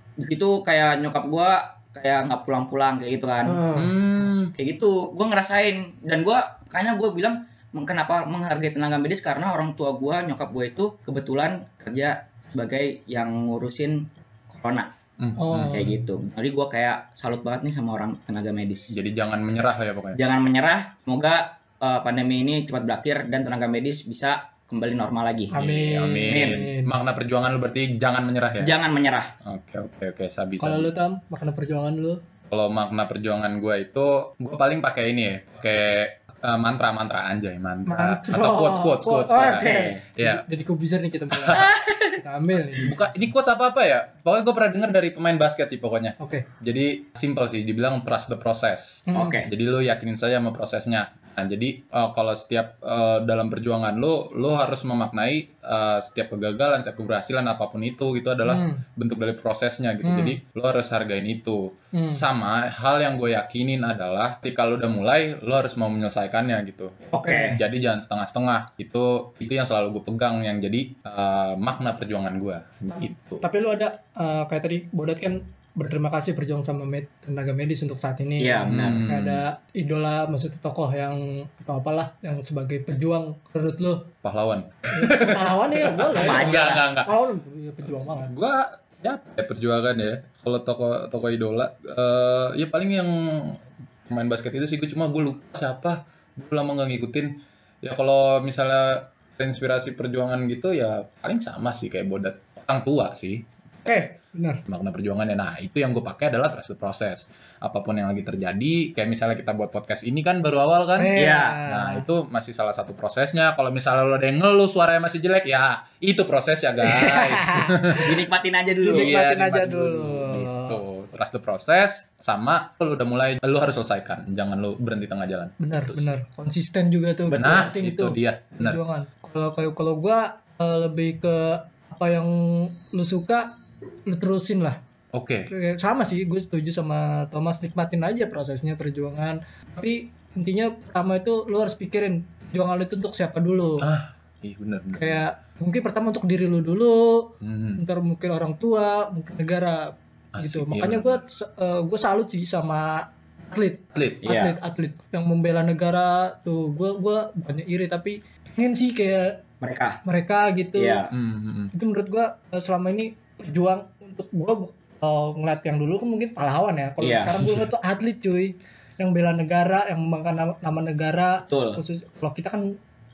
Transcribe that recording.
itu kayak nyokap gua kayak nggak pulang-pulang kayak gitu kan ah. Hmm. kayak gitu gua ngerasain dan gua kayaknya gua bilang "Meng- kenapa menghargai tenaga medis karena orang tua gua nyokap gua itu kebetulan kerja sebagai yang ngurusin corona Hmm. Oh. kayak gitu jadi gua kayak salut banget nih sama orang tenaga medis Jadi jangan menyerah lah ya pokoknya. jangan menyerah semoga eh, pandemi ini cepat berakhir dan tenaga medis bisa kembali normal lagi Amin. Iya, Amin. Makna perjuangan lu berarti jangan menyerah ya. jangan menyerah Oke, oke, oke. Sabi, Kalau sabi. lu tam, makna perjuangan lu? Kalau makna perjuangan gue itu, gue paling pakai ini ya, kayak mantra-mantra anjay, mantra. Mantra. Atau quotes, quotes, quotes. Oke. Ya, Iya. Jadi kubizar nih kita mulai. kita ambil nih. Bukan, ini quotes apa apa ya? Pokoknya gue pernah dengar dari pemain basket sih pokoknya. Oke. Jadi simple sih, dibilang trust the process. Hmm. oke Jadi lo yakinin saja sama prosesnya. Nah, jadi eh, kalau setiap eh, dalam perjuangan lo, lo harus memaknai eh, setiap kegagalan, setiap keberhasilan apapun itu, itu adalah Hmm. bentuk dari prosesnya gitu. Hmm. Jadi lo harus hargain itu. Hmm. Sama hal yang gue yakinin adalah ketika lo udah mulai, lo harus mau menyelesaikannya gitu. oke Jadi jangan setengah-setengah. Itu itu yang selalu gue pegang yang jadi eh, makna perjuangan gue gitu. Tapi lu ada eh, kayak tadi Bodat kan berterima kasih berjuang sama med- tenaga medis untuk saat ini. Iya, benar. Hmm. Kayak ada idola maksudnya tokoh yang atau apalah yang sebagai pejuang menurut lu pahlawan. pahlawan ya boleh. Apa aja? Enggak, enggak, enggak. Pahlawan ya, pejuang banget. Gua ya ya, perjuangan ya. Kalau toko toko idola eh ya paling yang main basket itu sih gue cuma gue lupa siapa. Gue lama nggak ngikutin. Ya kalau misalnya inspirasi perjuangan gitu ya paling sama sih kayak bodat orang tua sih Oke, Eh, benar. makna perjuangan ya. Nah itu yang gue pakai adalah trust the process. Apapun yang lagi terjadi, kayak misalnya kita buat podcast ini kan baru awal kan. Eh, Iya. Nah itu masih salah satu prosesnya. Kalau misalnya lo ada yang ngeluh suaranya masih jelek, ya itu proses ya guys. dinikmatin aja dulu Dinikmatin Iya, aja nikmatin dulu. Gitu. Trust the process sama lu udah mulai lu harus selesaikan. Jangan lu berhenti tengah jalan. Benar, Itu benar. Konsisten juga tuh. Nah, penting itu tuh. dia. Benar. perjuangan. Kalau kalau kalau gua eh, lebih ke apa yang lu suka lu terusin lah. Oke. Kayak Eh, sama sih gue setuju sama Thomas nikmatin aja prosesnya perjuangan. Tapi intinya pertama itu lu harus pikirin perjuangan lu itu untuk siapa dulu. Ah, iya benar benar. Kayak mungkin pertama untuk diri lu dulu, Hmm. ntar mungkin orang tua, mungkin negara Asik, gitu. iya Makanya benar. gua gue salut sih sama atlet Atlet. Iya. atlet-atlet yang membela negara tuh gue gua bukannya iri tapi pengen sih kayak mereka mereka gitu Iya. Hmm, hmm, hmm. itu menurut gua eh, selama ini berjuang untuk gua eh, ngeliat yang dulu kan mungkin pahlawan ya kalau Iya. sekarang gua ngeliat tuh atlet cuy yang bela negara yang membanggakan nama, nama negara betul khusus kalau kita kan